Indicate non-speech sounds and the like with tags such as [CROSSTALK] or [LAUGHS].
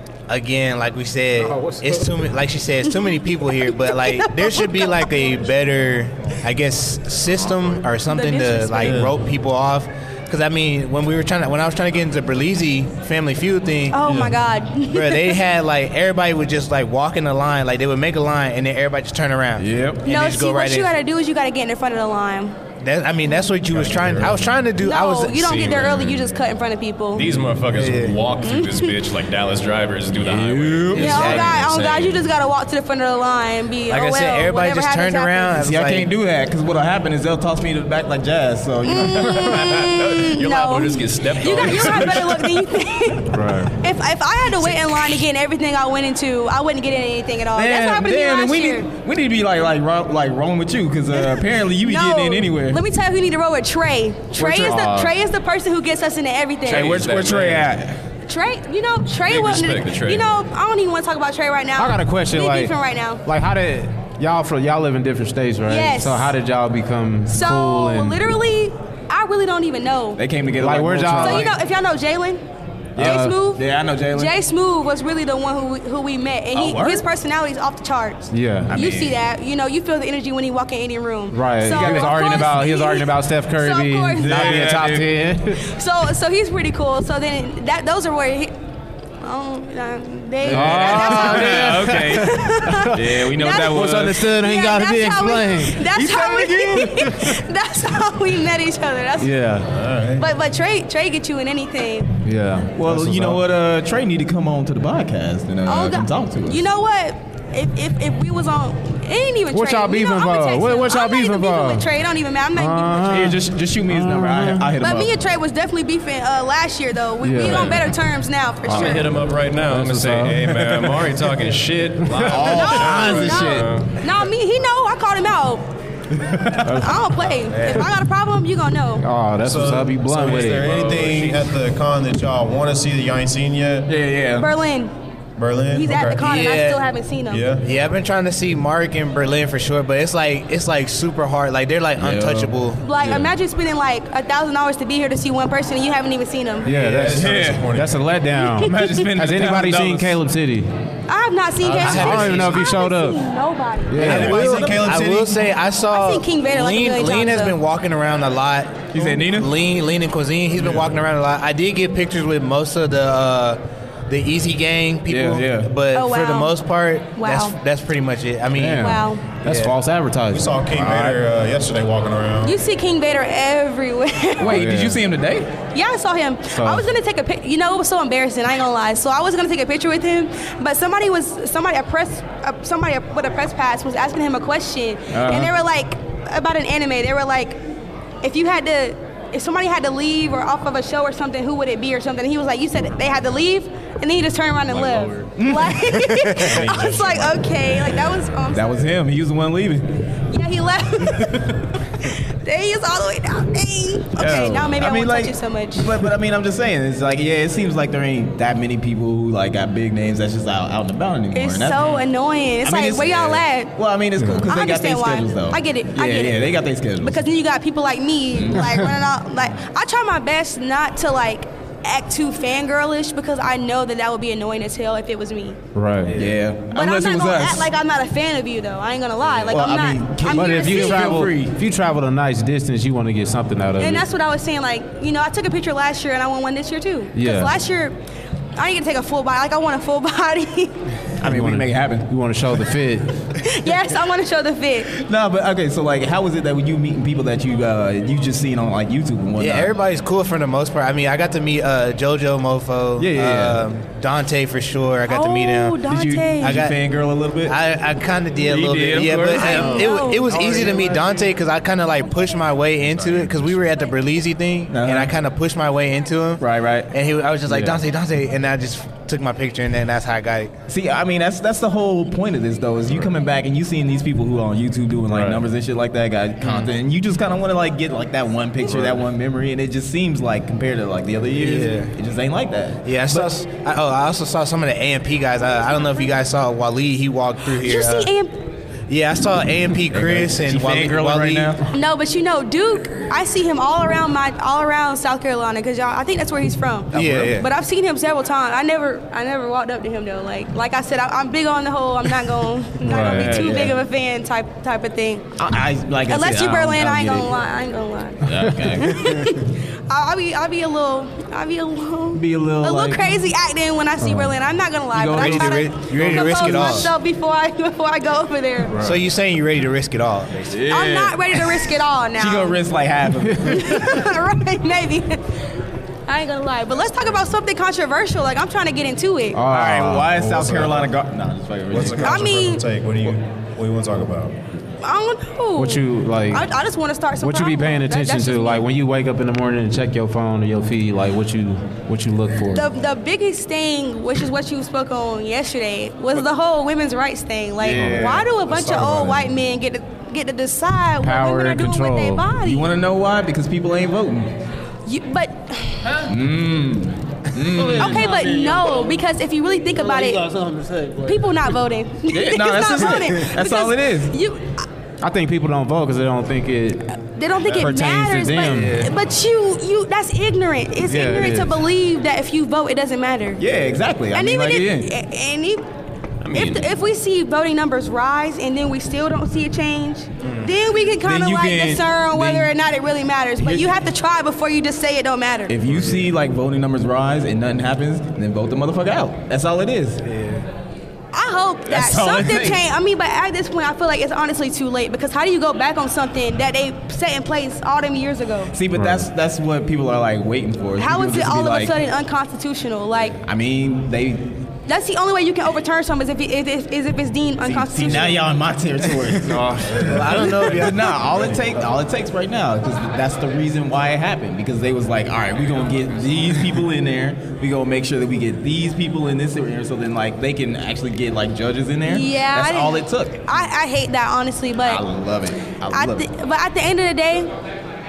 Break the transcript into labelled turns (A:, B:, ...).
A: again, like we said, it's too many. Like she said, it's too many people here. But like, there should be like a better, I guess, system or something to
B: disrespect.
A: like
C: Yeah.
A: rope people off. Because I mean, when we were trying to, when I was trying to get into Berlizzi Family Feud thing,
B: Oh my god.
A: bro,
B: [LAUGHS]
A: they had like everybody would just like walk in the line, like they would make a line, and then everybody just turn around.
D: Yep.
A: And
B: No,
A: just
B: see,
A: go right
B: what you
A: in.
B: gotta do is you gotta get in front of the line.
A: That, I mean, that's what you was trying. I was trying to do.
B: No,
A: I was.
B: you don't
E: see,
B: get there
E: man.
B: early. You just cut in front of people.
E: These motherfuckers walk through this bitch like Dallas drivers do the highway.
B: yeah, oh
A: Exactly.
B: god, oh god,
E: Insane.
B: you just gotta walk to the front of the line. and Be
A: Like
B: oh,
A: I said,
B: well,
A: everybody
B: whatever
A: just
B: happens,
A: turned around. [LAUGHS]
B: happens.
D: See, I
A: Like-
D: can't do that because what'll happen is they'll toss me to the back like jazz. So you know.
E: You're
B: Mm, no.
E: liable to just get stepped
B: You
E: on.
B: got, you got better luck than you think.
F: Right.
B: If, if I had to wait in line to get in everything I went into, I wouldn't get in anything at all. That's what happened to me
D: and
B: last
D: we
B: year.
D: need we need to be like like ro- like rolling with you because
B: [LAUGHS]
D: uh, apparently you be
B: no,
D: getting in anywhere.
B: Let me tell you who need to roll with Trey. Trey,
D: Trey?
B: is the
F: Aw.
B: Trey is the person who gets us into everything.
E: Trey,
D: where's
E: Is that
D: where's Trey
E: man?
D: at?
B: Trey, you know, Trey
E: Big
B: wasn't.
E: respect to Trey.
B: You know, I don't even want to talk about Trey right now.
F: I got a question.
B: We
F: Like,
B: beefing right now.
F: Like, how did y'all from y'all live in different states, right?
B: Yes.
F: So how did y'all become
B: So
F: cool and
B: literally, I really don't even know.
D: They came together.
F: Like,
D: Like,
F: where's
D: Voltron.
F: y'all,
B: So
F: like-
B: you know, if y'all know Jalen, Jay
F: Uh,
B: Smooth.
D: yeah, I know Jalen.
B: Jay Smooth was really the one who we, who we met, and he,
D: Oh, word?
B: his personality is off the charts.
F: Yeah. I
B: you
F: mean-
B: see that. You know, you feel the energy when he walk in any room.
F: Right.
B: So,
F: he was
B: of
F: arguing
B: course,
F: about he was arguing about Steph
B: So,
F: Curry
B: of
F: being
B: course-
F: not being
E: Yeah,
F: top
E: dude.
F: ten. [LAUGHS]
B: So so he's pretty cool. So then that those are where he, um, uh, They,
F: Oh,
B: that- that's how
E: [LAUGHS] yeah, okay. [LAUGHS] yeah, we know what that
B: That's-
E: was.
B: What's
F: understood ain't gotta be
B: that's how we-
F: explained.
B: [LAUGHS] That's how we. [LAUGHS] that's how we met each other. That's
F: Yeah,
B: but but Trey Trey get you in anything.
F: yeah.
D: Well, you
F: That's what's
D: know
F: up.
D: what? Uh, Trey need to come on to the podcast and uh, come
B: Oh, God.
D: talk to us.
B: You know what? If, if, if we was on, it ain't even
F: What
B: Trey.
F: y'all
B: you
F: beefing
B: know, I'ma
F: about?
B: text
F: What-
B: him.
F: what y'all
B: I'm not even
F: beefing about?
B: With Trey, it don't even matter. I'm not even beefing with Trey.
D: yeah, just just shoot me his number. I, I hit him
B: But
D: up.
B: me and Trey was definitely beefing uh, last year though. We, we
F: Yeah.
B: on better terms now
E: I'm
B: for sure.
E: gonna Oh, hit him up right now. I'm gonna
F: That's
E: say,
F: what's up.
E: hey man, Mari talking shit.
B: no,
E: Live.
B: no. No, me he know. I called him out. I don't play. If I got a problem, you gonna know.
F: Oh, that's what's up. Be blunt
C: so
F: with
C: is there
F: it.
C: anything at the con that y'all want to see that y'all ain't seen yet?
D: yeah, yeah.
B: Berlin.
C: Berlin.
B: He's at the con and I
A: Yeah.
B: still haven't seen him.
C: Yeah.
A: Yeah, I've been trying to see Mark in Berlin for sure, but it's like it's like super hard. Like they're like untouchable.
B: Like imagine spending like a thousand dollars to be here to see one person and you haven't even seen him.
F: Yeah, that's
C: kinda disappointing.
F: that's a letdown.
E: Imagine spending
F: Has anybody seen
E: $1,000.
F: Caleb City?
B: I have not seen. Caleb
A: I
B: Smith.
A: don't
F: even know if he
B: I
F: showed
B: haven't
F: up.
B: seen Nobody.
F: Yeah.
C: Anybody seen Caleb
A: I
C: City?
A: will say I saw
B: I seen King Vader like a
A: Lean,
B: million
A: Lean
B: times,
A: has
B: though.
A: been walking around a lot.
D: You said Nina?
A: Lean, Lean and Cuisine. He's been walking around a lot. I did get pictures with most of the uh, the Easy Gang people.
D: Yeah, yeah.
A: But
B: Oh,
A: for the
B: wow.
A: most part,
B: Wow.
A: that's that's pretty much it. I mean,
F: Damn.
B: Wow.
F: That's
A: Yeah.
F: false advertising.
C: We saw King Vader uh, yesterday walking around.
B: You see King Vader everywhere.
D: Wait,
F: Yeah.
D: did you see him today?
B: yeah, I saw him. I was gonna take a pic. You know, it was so embarrassing. I ain't gonna lie. So I was gonna take a picture with him, but somebody was somebody a press a, somebody with a press pass was asking him a question,
D: Uh-huh.
B: and they were like about an anime. They were like, if you had to. If somebody had to leave or off of a show or something, who would it be or something? And he was like, "You said they had to leave," and then he just turned around and left. [LAUGHS] Like, [LAUGHS] I was like, "Okay, like that was." Um,
D: That was him. He was the one leaving.
B: Yeah,
D: [LAUGHS]
B: he left. [LAUGHS] there he is all the way down. Dang. Okay,
D: Oh.
B: now maybe I, won't touch you so much.
D: But, but I mean, I'm just saying, it's like, yeah, it seems like there ain't that many people who like got big names that's just out, out and about anymore.
B: It's
D: and that's-
B: so annoying. It's
D: I mean,
B: like, where y'all
D: yeah.
B: at?
D: Well, I mean, it's cool because
B: I
D: they got their
B: understand why.
D: schedules, though.
B: I get it.
D: Yeah,
B: I get it.
D: yeah, they got their schedules.
B: Because then you got people like me,
D: Mm-hmm.
B: like
D: [LAUGHS]
B: running out. Like I try my best not to like act too fangirlish because I know that that would be annoying as hell if it was me.
F: Right.
D: yeah,
B: But
D: unless
B: I'm
D: it
B: not
D: was
B: gonna
D: us.
B: act like I'm not a fan of you though. I ain't gonna lie. Like
D: Well,
B: I'm
D: I mean,
B: not.
D: can-
B: I'm
D: but
B: here
D: if
B: to
D: you
B: see
D: travel- free.
F: If you traveled a nice distance, you want to get something out of
B: And
F: it.
B: that's what I was saying. Like, you know, I took a picture last year and I want one this year too. Because
F: Yeah.
B: last year, I didn't get to take a full body. Like, I want a full [LAUGHS] body.
D: I mean, we can make it happen.
F: you want to show the fit.
B: yes, I want to show the fit.
D: No, but okay. So like, how is it that when you meeting people that you uh, you just seen on like YouTube and whatnot?
A: Yeah, everybody's cool for the most part. I mean, I got to meet uh, JoJo Mofo.
D: Yeah, yeah, yeah.
A: um, Dante for sure. I got to meet
B: Oh,
A: him.
B: Dante.
D: Did you, did
A: I
D: you
A: got-
D: fangirl a little bit?
A: I, I kind of did a
E: You
A: little
E: did,
A: bit,
E: of
A: yeah. But
E: course.
A: um, it,
B: Oh.
A: wa- it was easy to meet Dante because I kind of like pushed my way into it because we were at the Berlizzi thing
D: Uh-huh.
A: and I kind of pushed my way into him.
D: Right, right.
A: And he, I was just like Dante, Dante, and I just took my picture and then that's how I got it.
D: See, I mean, that's that's the whole point of this, though, is you coming back and you seeing these people who are on YouTube doing like
F: Right.
D: numbers and shit like that, got content, and you just kind of want to like get like that one picture, that one memory, and it just seems like compared to like the other years,
A: Yeah.
D: it just ain't like that.
A: Yeah, I saw. s I oh, I also saw some of the AMP guys. I, I don't know if you guys saw Waleed. He walked through
B: Did
A: here.
B: you
A: uh,
B: see Am-
A: yeah, I saw AMP Chris and Waleed. Waleed.
B: No, but you know Duke. I see him all around my all around South Carolina because y'all. I think that's where he's from.
A: Yeah, Oh, yeah.
B: But I've seen him several times. I never I never walked up to him though. Like like I said, I, I'm big on the whole. I'm not going to not gonna
F: Right,
B: be too
D: yeah.
B: big of a fan type type of thing.
D: I, I like I
B: Unless
D: said,
B: you
D: I don't-
B: Berlin, I,
D: I
B: ain't
D: don't
B: gonna lie. I ain't gonna
D: [LAUGHS]
B: lie.
D: get it. Okay.
B: [LAUGHS] I'll, I'll be I'll be a little I'll be a little
D: Be a little, like- Uh-huh.
B: crazy acting when I see Berlin. I'm not gonna lie,
D: You
B: but
D: gonna
B: I'm
D: risk
B: trying
A: it,
B: to
A: ri- you ready to risk it
B: compose
A: all.
B: myself before I [LAUGHS] before I go over there.
A: So you saying you're ready to risk it all?
B: I'm not ready to risk it all now.
D: she gonna risk like half of [LAUGHS] it.
B: [LAUGHS] right? Maybe. I ain't gonna lie, but let's talk about something controversial. Like I'm trying to get into it.
D: All
F: Ah,
D: right, why is
C: what's
D: South
C: up?
D: Carolina? Gar- nah, just fucking
C: What's
D: ridiculous.
C: the
B: I
C: controversial
B: mean-
C: take? What do you what do you want to talk about?
B: I don't know.
F: What you like?
B: I, I just want to start some.
F: what you be paying
B: problems. That-
F: attention
B: that's
F: to?
B: just me.
F: Like when you wake up in the morning and check your phone or your feed, like what you what you look for?
B: the the biggest thing, which is what you spoke on yesterday, was the whole women's rights thing. Like, why do a bunch of
C: talk about
B: old
C: it.
B: white men get to, get to decide
F: Power
B: what women are
F: and
B: doing with their
F: control.
B: body?
D: You want to know why? Because people ain't voting.
B: You, but. Okay, but no, because if you really think about it, people not voting. [LAUGHS]
D: Yeah, no,
B: It's
D: that's just it. That's
B: because
D: all it is.
B: You,
F: I think people don't vote because they don't think it.
B: they don't think it
F: Pertains to
B: matters,
F: them. Yeah.
B: but but you you that's ignorant. It's
F: Yeah, it
B: ignorant to
F: is.
B: believe that if you vote, it doesn't matter.
D: Yeah, exactly. I
B: and
D: mean,
B: even
D: like,
B: if,
D: yeah.
B: and even
E: I
B: if, the, if we see voting numbers rise and then we still don't see a change, then we can kind of
D: Hmm. you
B: like
D: can-
B: discern
D: then-
B: whether or not it really matters. But you have to try before you just say it don't matter.
D: If you see like voting numbers rise and nothing happens, then vote the motherfucker out. That's all it is.
B: I hope that
D: That's all I
B: something
D: think.
B: changed. I mean, but at this point, I feel like it's honestly too late because how do you go back on something that they set in place all them years ago?
D: See, but that's that's what people are like waiting for.
B: How
D: People
B: is it
D: just be
B: all of
D: like-
B: a sudden unconstitutional? Like
D: I mean, they.
B: that's the only way you can overturn something is if it, is, is if it's deemed
D: See,
B: unconstitutional.
D: now y'all in my [LAUGHS] territory. I don't know. If y'all, nah, all it takes, all it takes right now, because that's the reason why it happened. Because they was like, all right, we gonna get these people in there. We gonna make sure that we get these people in this area, so then like they can actually get like judges in there.
B: yeah, I
D: that's
B: didn't-
D: all it took.
B: I, I hate that honestly, but
D: I love it. I
B: I
D: love
B: thi-
D: it.
B: but at the end of the day,